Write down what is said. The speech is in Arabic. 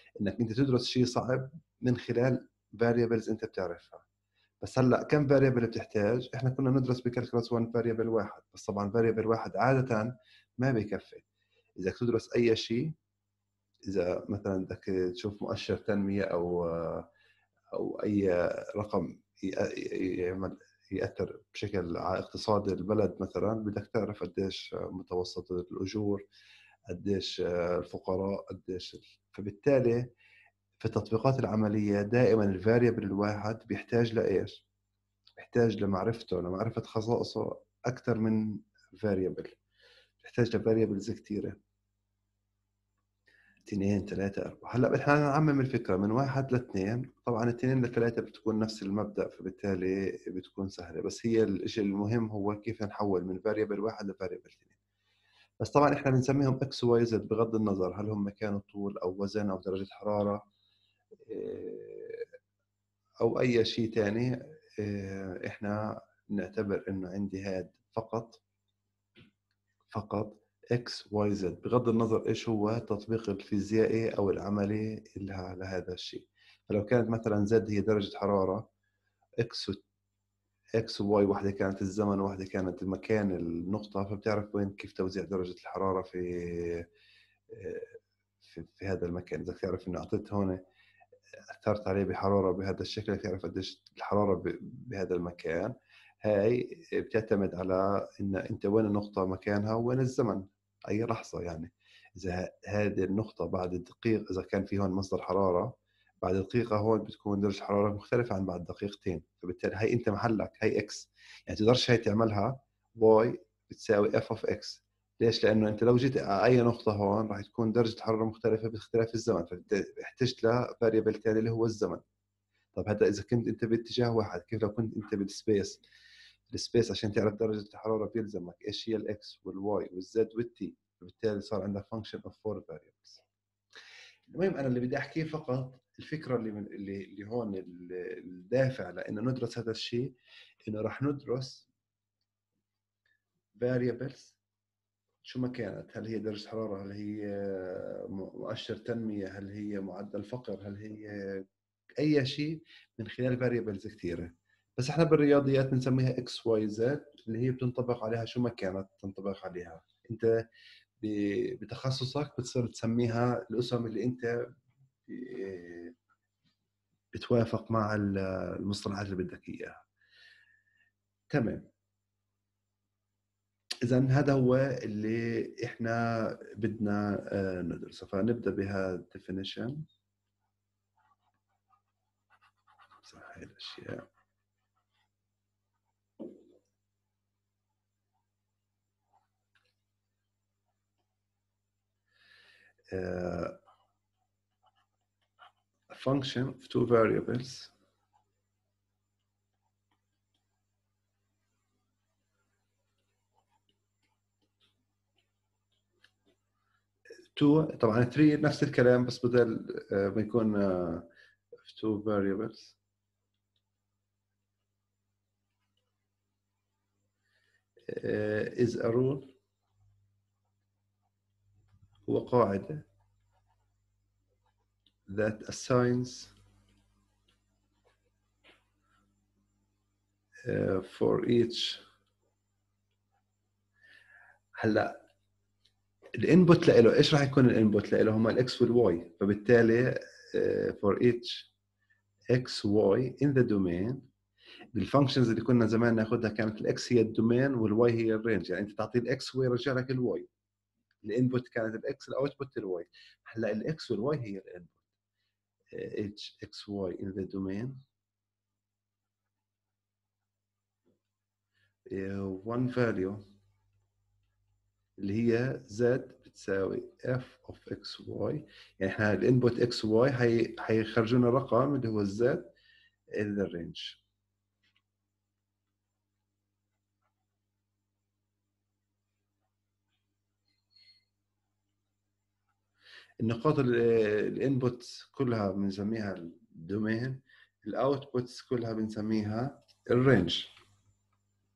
إنك أنت تدرس شيء صعب من خلال فاريبلز أنت بتعرفها. بس هلأ كم فاريبل بتحتاج؟ إحنا كنا ندرس بكالكولس 1 فاريبل واحد بس طبعا فاريبل واحد عادة ما بيكفي إذا تدرس أي شيء إذا مثلا بدك تشوف مؤشر تنمية أو أو أي رقم يعمل يأثر بشكل على اقتصاد البلد مثلا بدك تعرف قديش متوسط الأجور قديش الفقراء قديش فبالتالي في التطبيقات العملية دائما الفاريبل الواحد بيحتاج لإيش؟ بيحتاج لمعرفته لمعرفة خصائصه أكثر من فاريبل بيحتاج لفاريبلز كثيرة اثنين ثلاثة أربعة. هلأ إحنا نعمم الفكرة من واحد لاثنين. طبعا اثنين لثلاثة بتكون نفس المبدأ فبالتالي بتكون سهلة. بس هي الشيء المهم هو كيف نحول من فاريبل واحد لفاريبل اثنين. بس طبعا إحنا بنسميهم إكس واي زد بغض النظر هل هم مكان طول أو وزن أو درجة حرارة. أو أي شيء ثاني آه، إحنا نعتبر إنه عندي هاد فقط فقط إكس واي زد بغض النظر إيش هو التطبيق الفيزيائي أو العملي لهذا الشيء. فلو كانت مثلا زد هي درجة حرارة إكس إكس وواي واحدة كانت الزمن وواحده كانت مكان النقطة فبتعرف وين كيف توزيع درجة الحرارة في آه، في, في هذا المكان. إذا تعرف إنه أعطيت هون اثرت عليه بحرارة بهذا الشكل تعرف قديش الحرارة بهذا المكان. هاي بتعتمد على إن أنت وين النقطة مكانها وين الزمن أي لحظة يعني. إذا هذه النقطة بعد دقيقه إذا كان في هون مصدر حرارة بعد دقيقه هون بتكون درجة حراره مختلفة عن بعد دقيقتين. فبالتالي هي أنت محلك هي إكس يعني تقدرش هي تعملها واي بتساوي اف اوف إكس ليش؟ لأنه أنت لو جيت أي نقطة هون راح تكون درجة حرارة مختلفة باختلاف الزمن فاحتجت لفاريبل ثاني اللي هو الزمن. طب هذا إذا كنت أنت باتجاه واحد كيف لو كنت أنت بالسبيس السبيس عشان تعرف درجة الحرارة بيلزمك إيش هي الاكس والواي والزد والتي فبالتالي صار عندك فانكشن اوف فور فاريبلز المهم أنا اللي بدي أحكيه فقط الفكرة اللي من اللي اللي هون الدافع لإنه ندرس هذا الشيء إنه راح ندرس variables شو ما كانت؟ هل هي درجة حرارة؟ هل هي مؤشر تنمية؟ هل هي معدل فقر؟ هل هي أي شيء من خلال فاريبلز كثيرة. بس إحنا بالرياضيات بنسميها إكس واي زد اللي هي بتنطبق عليها شو ما كانت تنطبق عليها. أنت بتخصصك بتصير تسميها الأسم اللي أنت بتوافق مع المصطلحات اللي بدك إياها. تمام. إذا هذا هو اللي إحنا بدنا آه، ندرسه. فنبدأ بها definition. صح هاي الاشياء Uh, function of two variables. 2 طبعا 3 نفس الكلام بس بدل آه، ما يكون آه، 2 variables. آه، is a rule. هو قاعدة. that assigns for each. هلا الإنبوت له إيش راح يكون الإنبوت له هم الإكس والواي. فبالتالي for each x y in the domain بالفانكشنز اللي كنا زمان ناخذها كانت الاكس هي الدومين والواي هي الرينج يعني أنت تعطي الاكس ويرجع لك الواي الإنبوت كانت الاكس الاوتبوت الواي هلأ الاكس والواي هي الانبوت x y in the domain. uh, one value. اللي هي z بتساوي f of x y. يعني إحنا الانبوت x y حي حيخرجوا لنا رقم اللي هو z range. النقاط الانبوت كلها بنسميها الدومين الاوتبوتس كلها بنسميها الرينج